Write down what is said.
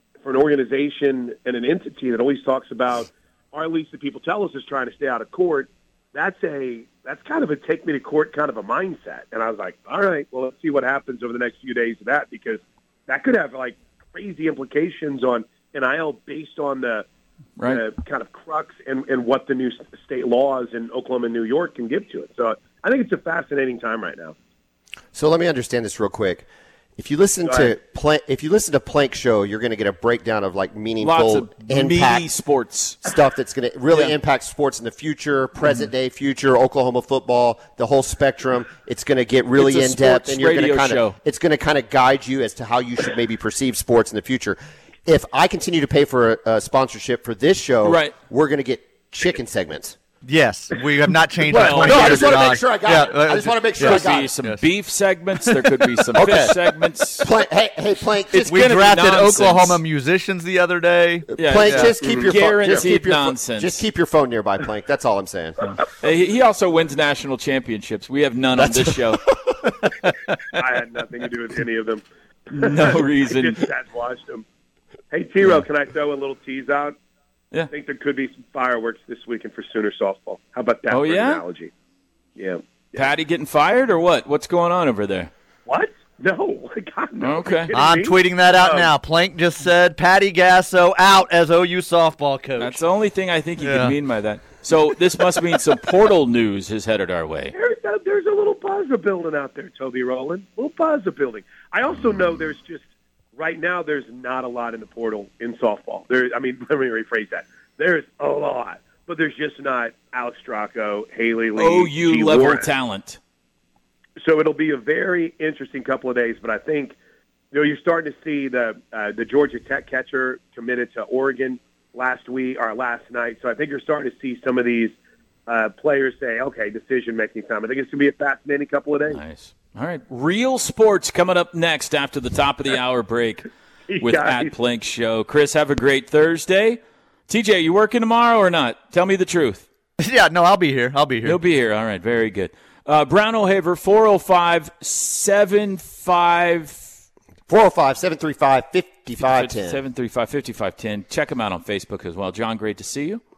for an organization and an entity that always talks about, or at least the people tell us is trying to stay out of court. That's a that's kind of a take me to court kind of a mindset. And I was like, all right, well, let's see what happens over the next few days of that because that could have like crazy implications on NIL based on the Right. the kind of crux and, and what the new s- state laws in Oklahoma and New York can give to it. So I think it's a fascinating time right now. So let me understand this real quick. If you listen Go to ahead. Plank, if you listen to Plank Show, you're going to get a breakdown of like Lots meaningful of meaty impact sports. stuff that's going to really Yeah. Mm-hmm. impact sports in the future, present day, future Oklahoma football, the whole spectrum. It's going to get really It's a in depth, sports and you're going to radio kind show. of it's going to kind of guide you as to how you should maybe perceive sports in the future. If I continue to pay for a, a sponsorship for this show, Right. we're going to get chicken segments. Yes, we have not changed. Well, our no, I 20 just years, wanna make John. sure I got it. I uh, just wanna make sure yeah. I There got could it. be some Yes. beef segments. There could be some Okay. fish segments. Plank, hey, hey, Plank, just We gonna be drafted nonsense. Oklahoma musicians the other day. Yeah, Plank, yeah. just keep your phone. Just Guaranteed keep your, pho- nonsense. just keep your phone nearby, Plank. That's all I'm saying. Hey, He he also wins national championships. We have none on this show. I had nothing to do with any of them. No I reason. just sat and watched them. Hey, T-Row, can I throw a little tease out? Yeah. I think there could be some fireworks this weekend for Sooner softball. How about that Oh, for an yeah? analogy? Yeah. Patty getting fired or what? What's going on over there? What? No. God, no. Okay. Are you kidding I'm me? tweeting that out Um, now. Plank just said Patty Gasso out as OU softball coach. That's the only thing I think he Yeah. could mean by that. So this must mean some portal news is headed our way. There's a, there's a little buzz of building out there, Toby Rowland. A little buzz of building. I also know there's just right now there's not a lot in the portal in softball. There, I mean, let me rephrase that. There's a lot, but there's just not Alex Stracco, Haley Lee, G. OU level Warren. talent. So it'll be a very interesting couple of days. But I think you know you're starting to see the uh, the Georgia Tech catcher committed to Oregon last week or last night. So I think you're starting to see some of these uh, players say, okay, decision making time. I think it's going to be a fascinating couple of days. Nice. All right. Real sports coming up next after the top of the hour break with Guys. at Plank Show. Chris, have a great Thursday. TJ, you working tomorrow or not? Tell me the truth. yeah, no, I'll be here. I'll be here. He'll be here. All right. Very good. Uh, Brown O'Haver, 405 75 405 735 5510. 735 5510. Check him out on Facebook as well. John, great to see you.